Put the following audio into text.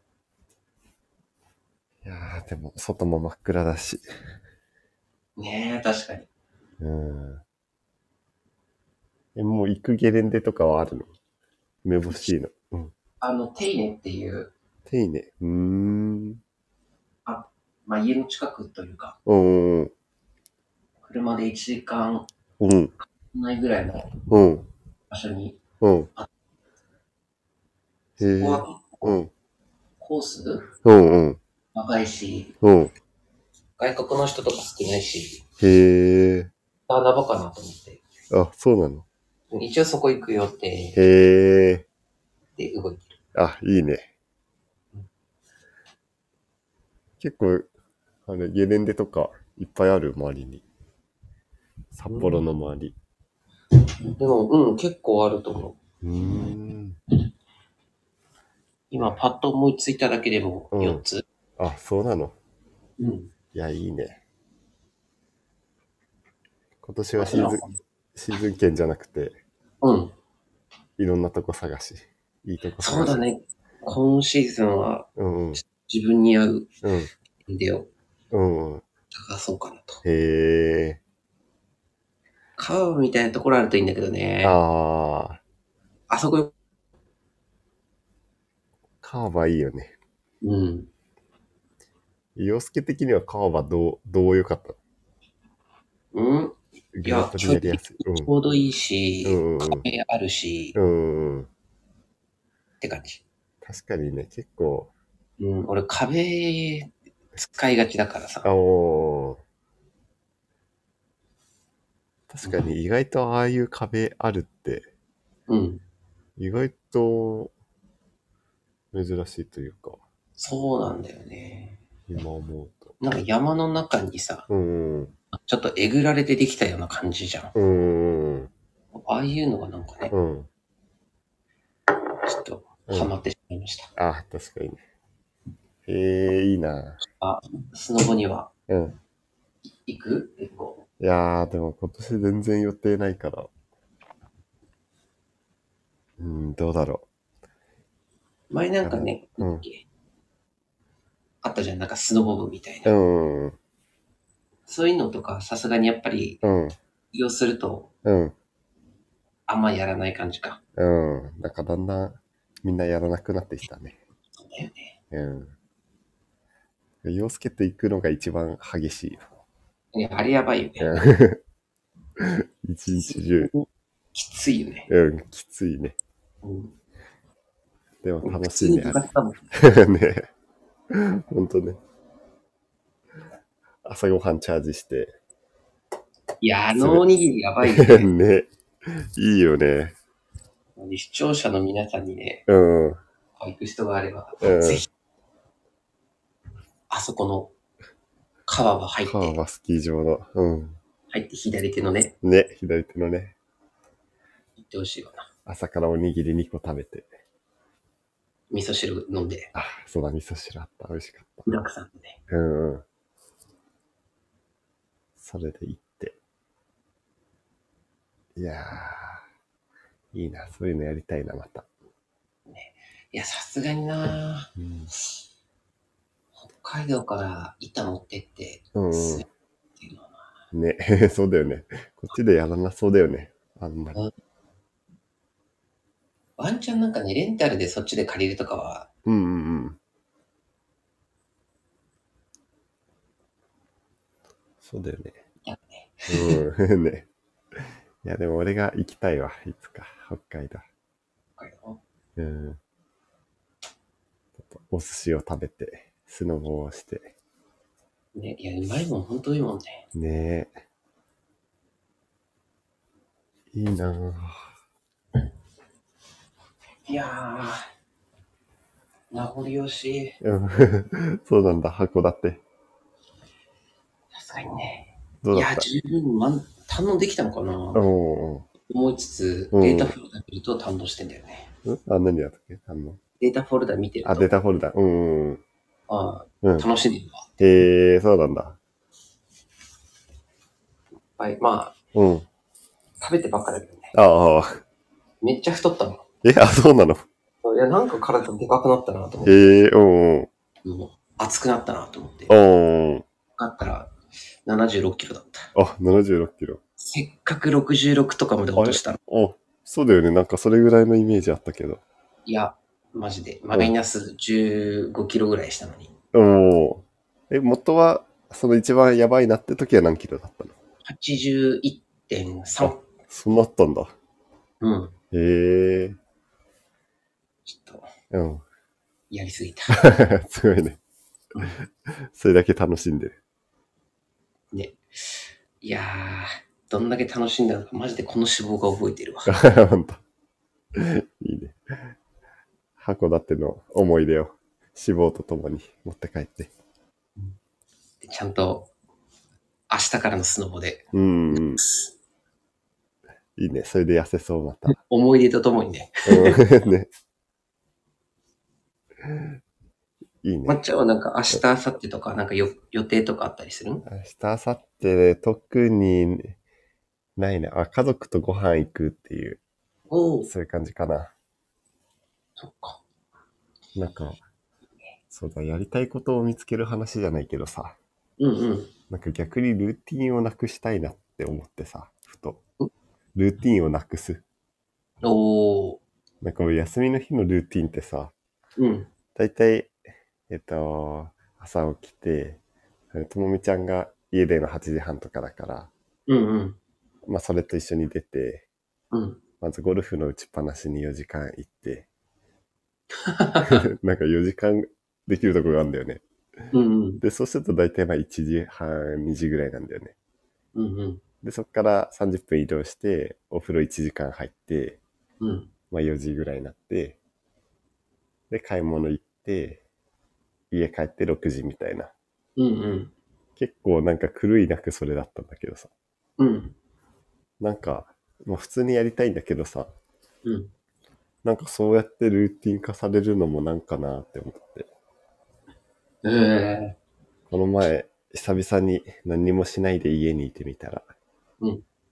いやー、でも外も真っ暗だし。ねえ、確かに。うん。え、もう行くゲレンデとかはあるのめぼしいの。うん。あの、テイネっていう、ていね。うーん。まあ、家の近くというか、うん。車で1時間うん。ないぐらいのうん。場所に、うん。へこえこ。はうん。コースうん。うん。若いし、うん。外国の人とか少ないし、へえ。穴場かなと思って。あ、そうなの一応そこ行く予定へえ。で動いてる。あ、いいね。結構、あれ、ゲレンデとかいっぱいある、周りに。札幌の周り。でも、うん、結構あると思う。うん。今、パッと思いついただけでもうん4つ。あ、そうなの。うん。いや、いいね。今年はシーズン、シーズン券じゃなくて、うん。いろんなとこ探し。いいとこ探し。そうだ。ね。今シーズンはうんうん。自分に合ううん。インデをうんうん。探そうかなと。へカーブみたいなところあるといいんだけどえ。ね。あああ。そこよ。カーバいいよね。うん。洋介的にはカーバどう、どう良かったうん。グランプリやりやすい。ちょうどいいし、うんうんうん壁あるし、うん。うんうん。って感じ。確かにね、結構、うん。俺、壁使いがちだからさあ。の確かに意外とああいう壁あるって、うん。意外と珍しいというか、そうなんだよね。今思うと。なんか山の中にさ、うんうん。ちょっとえぐられてできたような感じじゃん。うんうんああいうのがなんかね、うん。うん。ちょっとハマってしまいました。あ、確かにね。ええいいな。スノボにはうん。行く結構。いやー、でも今年全然予定ないから。うん、どうだろ前なんかね、うん。なんだっけあったじゃん、なんかスノボ部みたいうな。うん、うん、そういうのとか、さすがにやっぱり、うん、利用すると、うん、あんまやらない感じか。うん。なんかだんだんみんなやらなくなってきたね。そうだよね。うん。洋介と行くのが一番激しいよ。いやあれやばいよね。うん一日中、きついよね。うん、きついね。うん、でも楽普し通いにね部。活だもん。 ねほんとね。朝ごはんチャージして。いや、あのおにぎりやばいよね。 ね。いいよね。視聴者の皆さんにね、うん。うん。行く人があれば、うんぜひ、あそこの川は入って、川はスキー場の。うん。入って左手のね、ね、左手のね。行ってほしいわな。朝からおにぎり2個食べて。味噌汁飲んで、あ、そうだ、味噌汁あった。美味しかっ具だくさんでね。た。うんうん。それで行って。いやー。いいな。そういうのやりたいな、また。いや、さすがになうん。北海道から板持ってって、うん、すうるっていうのはな、ん。ね、 そうだよね。こっちでやらなそうだよね。あんまり。ワンチャンなんかね、レンタルでそっちで借りるとかは、うんうんうん。そうだよね。やだね。うん、 ね。いや、でも俺が行きたいわ。いつか、北海道。北海道うん。ちょっとお寿司を食べて、スノボをして。ね、いや、うまいもん、本当いいもんね。ねえ。いいなぁ。いやー、名残惜しい。うん、 そうなんだ、函館。さすがにね。どういだっや、た十分満堪能できたのかな、お思いつつ、うんデータフォルダ見ると堪能してんだよね。ーんあ、何やったっけあの、データフォルダ見てると、あ、データフォルダ。うんうんうん。ああうん楽しんでるわ。へえ、そうなんだ。はい、まあ、うん。食べてばっかだけどね。ああ。めっちゃ太ったもえ、あ、そうなのん。いや、なんか体でかくなったなと思って、ええ、うんうん。もう熱くなったなと思って、うかんうん。ったら76キロだった。あ、76キロ。せっかく66とかまで落としたの。お、そうだよね。なんかそれぐらいのイメージあったけど。いや、マジで、マイナス15キロぐらいしたのに、おお。え、元は、その一番やばいなって時は何キロだったの81.3。そうなったんだ。うん。へえ。ちょっと、うん。 やりすぎた。すごいね。それだけ楽しんでる。ね。いやー、どんだけ楽しんだのか、マジでこの脂肪が覚えてるわ。 ほんと。いいね。函館の思い出を脂肪とともに持って帰って。ちゃんと、明日からのスノボで、うんうん。いいね。それで痩せそう、また。思い出とともにね、うん ね。いいね。ま明っちゃんはなんか明日、明後日とか、なんかよ予定とかあったりするん日、明後日で特にないね。あ、家族とご飯行くっていう、おお、そういう感じかな。そっか。なんか、そうだ、やりたいことを見つける話じゃないけどさ、うんうん。なんか逆にルーティンをなくしたいなって思ってさ、ふと。ルーティンをなくす。おお、なんかもう休みの日のルーティンってさ、うん。大体、えっと、朝起きて、ともみちゃんが家出るの8時半とかだから、うんうん。まあそれと一緒に出て、うん。まずゴルフの打ちっぱなしに4時間行って、なんか4時間できるところがあるんだよね。うんうん。で、そうすると大体まあ1時半、2時ぐらいなんだよね。うんうん。で、そこから30分移動して、お風呂1時間入って、うん。まあ4時ぐらいになって、で、買い物行って、家帰って6時みたいな。うんうん。結構なんか狂いなくそれだったんだけどさ。うん。なんか、まあ普通にやりたいんだけどさ、うん。なんかそうやってルーティン化されるのもなんかなって思って。ええこの前、久々に何もしないで家にいてみたら、うん